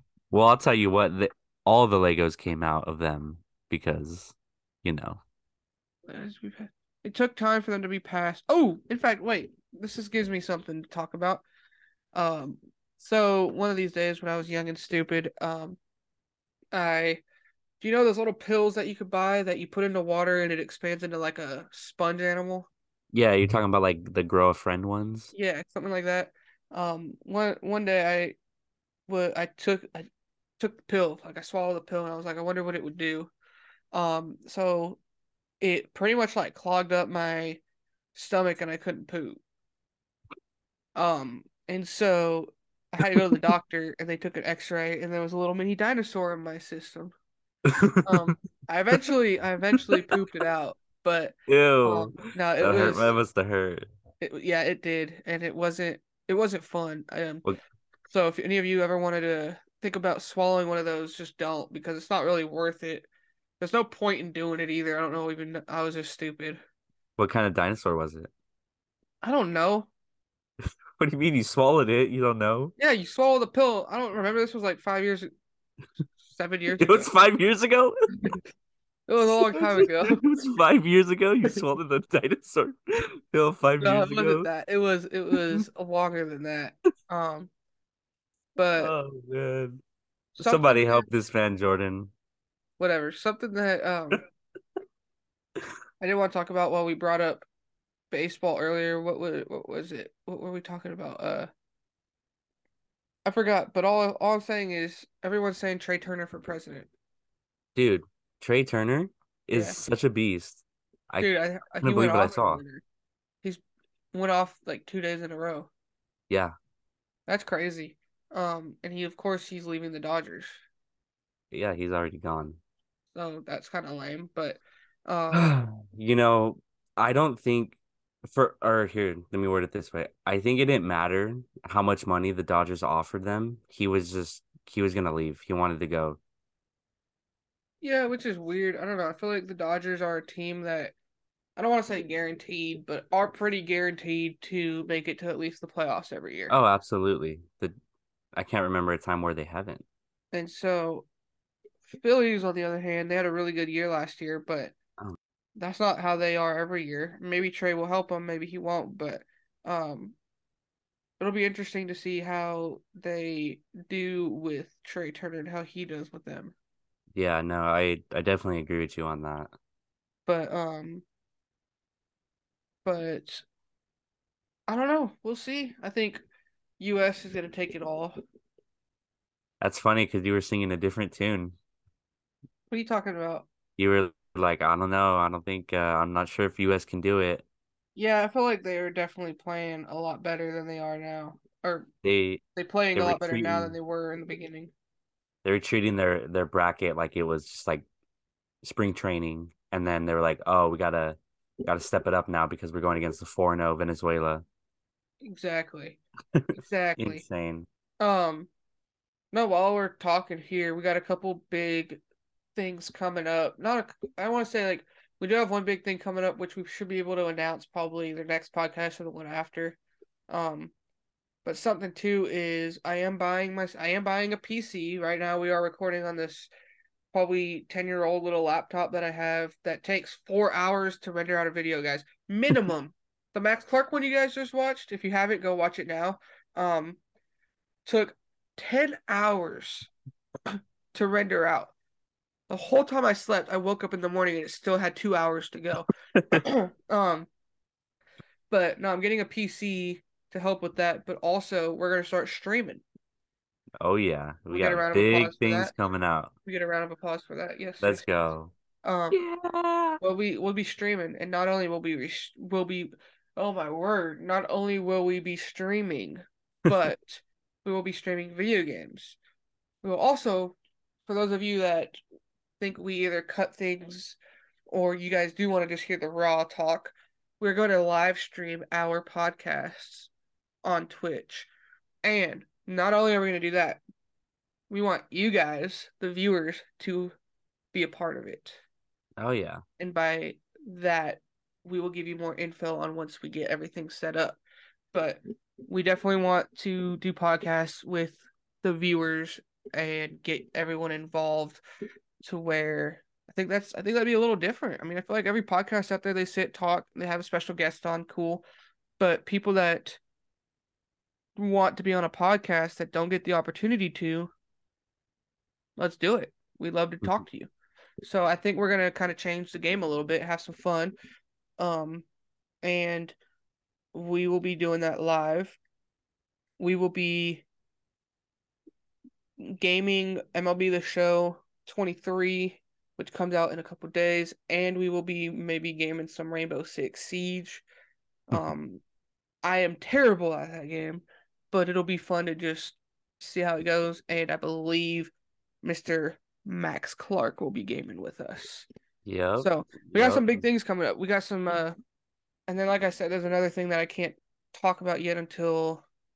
Well, I'll tell you what, the, all the Legos came out of them because, you know, it took time for them to be passed. Oh, in fact, wait. This just gives me something to talk about. Um, so one of these days when I was young and stupid, um, I, do you know those little pills that you could buy that you put into water and it expands into like a sponge animal? yeah, you're talking about like the grow a friend ones. Yeah, something like that. Um, one one day I would I took I took the pill, like I swallowed the pill, and I was like, I wonder what it would do. Um, so it pretty much like clogged up my stomach, and I couldn't poop. Um, and so I had to go to the doctor and they took an x-ray and there was a little mini dinosaur in my system. Um, I eventually I eventually pooped it out, but Ew. um, no, it Oh, that, hurt. was that must have hurt. it, yeah, it did, and it wasn't it wasn't fun. Um, Well- so if any of you ever wanted to think about swallowing one of those, just don't because it's not really worth it. There's no point in doing it either. I don't know. Even I was just stupid. What kind of dinosaur was it? I don't know. What do you mean you swallowed it? You don't know? Yeah, you swallow the pill. I don't remember. This was like five years, seven years. It ago. was five years ago. It was a long time ago. it was five years ago. You swallowed the dinosaur. No, five No, it years wasn't ago. that. It was it was longer than that. Um, but Oh man! something Somebody that- help this man, Jordan. whatever. Something that um I did want to talk about while we brought up baseball earlier. What was what was it? What were we talking about? Uh I forgot, but all all I'm saying is everyone's saying Trey Turner for president. Dude, Trey Turner is Yeah. such a beast. I Dude, I, I he believe went what I off on saw. Twitter. He's went off like two days in a row. yeah, That's crazy. Um and he of course he's leaving the Dodgers. yeah, he's already gone. So that's kinda lame. But um you know, I don't think for or here, let me word it this way. I think it didn't matter how much money the Dodgers offered them. He was just he was gonna leave. He wanted to go. Yeah, which is weird. I don't know. I feel like the Dodgers are a team that I don't want to say guaranteed, but are pretty guaranteed to make it to at least the playoffs every year. Oh, absolutely. The I can't remember a time where they haven't. And so Phillies, on the other hand, they had a really good year last year, but Um. that's not how they are every year. Maybe Trey will help them, maybe he won't, but um it'll be interesting to see how they do with Trey Turner and how he does with them. Yeah, no, I I definitely agree with you on that. but um but i don't know we'll see i think us is going to take it all what That's funny because you were singing a different tune. are you talking about You were like, I don't know, I don't think uh, I'm not sure if US can do it. yeah i feel like they are definitely playing a lot better than they are now or They they playing They a were lot better now than treating- they were in the beginning they were treating their their bracket like it was just like spring training and then they were like oh we gotta gotta step it up now because we're going against the 4-0 venezuela exactly exactly insane um no while we're talking here we got a couple big things coming up not a, i want to say like we do have one big thing coming up which we should be able to announce probably the next podcast or the one after um but something too is i am buying my i am buying a pc right now we are recording on this probably 10 year old little laptop that i have that takes four hours to render out a video guys minimum the max clark one you guys just watched if you haven't go watch it now um took 10 hours to render out the whole time i slept i woke up in the morning and it still had two hours to go um but no i'm getting a pc to help with that but also we're going to start streaming oh yeah we, We get a round got of big applause for things that. coming out we get a round of applause for that yes let's yes. go um yeah Well, we will be streaming, and not only will we re- will be, oh my word, not only will we be streaming, but we will be streaming video games. We will also, for those of you that think we either cut things, or you guys do want to just hear the raw talk, we're going to live stream our podcasts on Twitch, and not only are we going to do that, we want you guys, the viewers, to be a part of it oh yeah and by that we will give you more info on once we get everything set up but we definitely want to do podcasts with the viewers and get everyone involved to where i think that's i think that'd be a little different i mean i feel like every podcast out there they sit talk they have a special guest on cool but people that want to be on a podcast that don't get the opportunity to let's do it we'd love to talk to you so I think we're gonna kind of change the game a little bit, have some fun, um, and we will be doing that live. We will be gaming MLB The Show 23, which comes out in a couple days, and we will be maybe gaming some Rainbow Six Siege. Um, I am terrible at that game, but it'll be fun to just see how it goes. And I believe Mr. Max Clark will be gaming with us. Yep. So we got yep. some big things coming up. We got some, uh, and then like I said, there's another thing that I can't talk about yet until